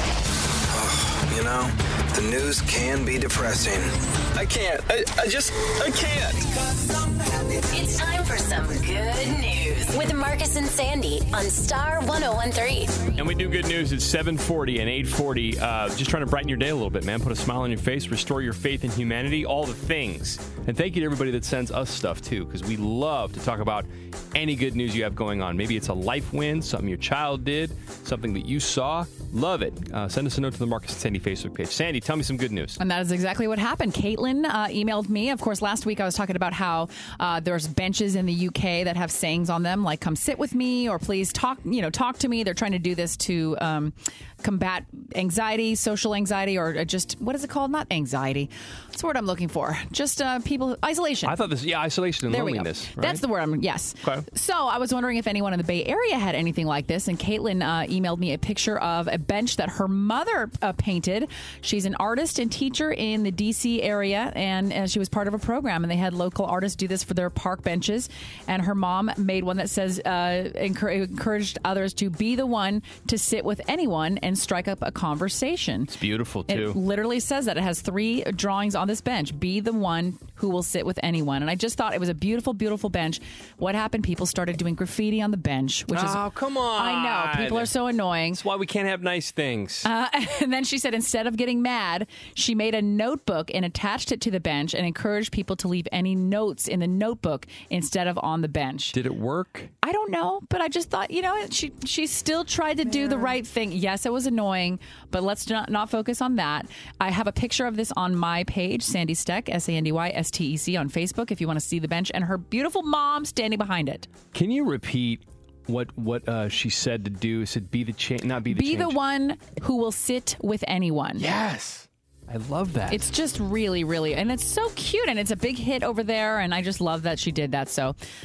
You know, the news can be depressing. I can't. I, I just, I can't. It's time for some good news with Marcus and Sandy on Star 1013. And we do good news. It's 740 and 840. Uh, just trying to brighten your day a little bit, man. Put a smile on your face, restore your faith in humanity, all the things. And thank you to everybody that sends us stuff, too, because we love to talk about any good news you have going on. Maybe it's a life win, something your child did, something that you saw. Love it. Uh, send us a note to the Marcus and Sandy Facebook page. Sandy, tell me some good news. And that is exactly what happened. Caitlin uh, emailed me. Of course, last week I was talking about how uh, there's benches in the UK that have sayings on them like "Come sit with me" or "Please talk," you know, "Talk to me." They're trying to do this to um, combat anxiety, social anxiety, or uh, just what is it called? Not anxiety. That's the word I'm looking for. Just uh, people isolation. I thought this, yeah, isolation and There we go. loneliness. right? That's the word I'm, yes. Okay. So I was wondering if anyone in the Bay Area had anything like this. And Caitlin uh, emailed me a picture of a bench that her mother uh, painted. She's an artist and teacher in the D.C. area, and uh, she was part of a program. And they had local artists do this for their park benches. And her mom made one that says uh, encour- encouraged others to be the one to sit with anyone and strike up a conversation. It's beautiful, too. It literally says that. It has three drawings on this bench. Be the one who will sit with anyone. And I just thought it was a beautiful, beautiful bench. What happened? People started doing graffiti on the bench, which is. Oh, come on. I know. People are so annoying. That's why we can't have nice things. Uh, and then she said, instead of getting mad, she made a notebook and attached it to the bench and encouraged people to leave any notes in the notebook instead of on the bench. Did it work? I don't know, but I just thought, you know, she she still tried to do the right thing. Yes, it was annoying, but let's not, not focus on that. I have a picture of this on my page, Sandy Steck, S A N D Y S T E C, on Facebook, if you want to see the bench and her beautiful mom standing behind it. Can you repeat what what uh, she said to do? It said be the change, not be the Be change. the one who will sit with anyone. Yes. I love that. It's just really, really, and it's so cute, and it's a big hit over there, and I just love that she did that. So,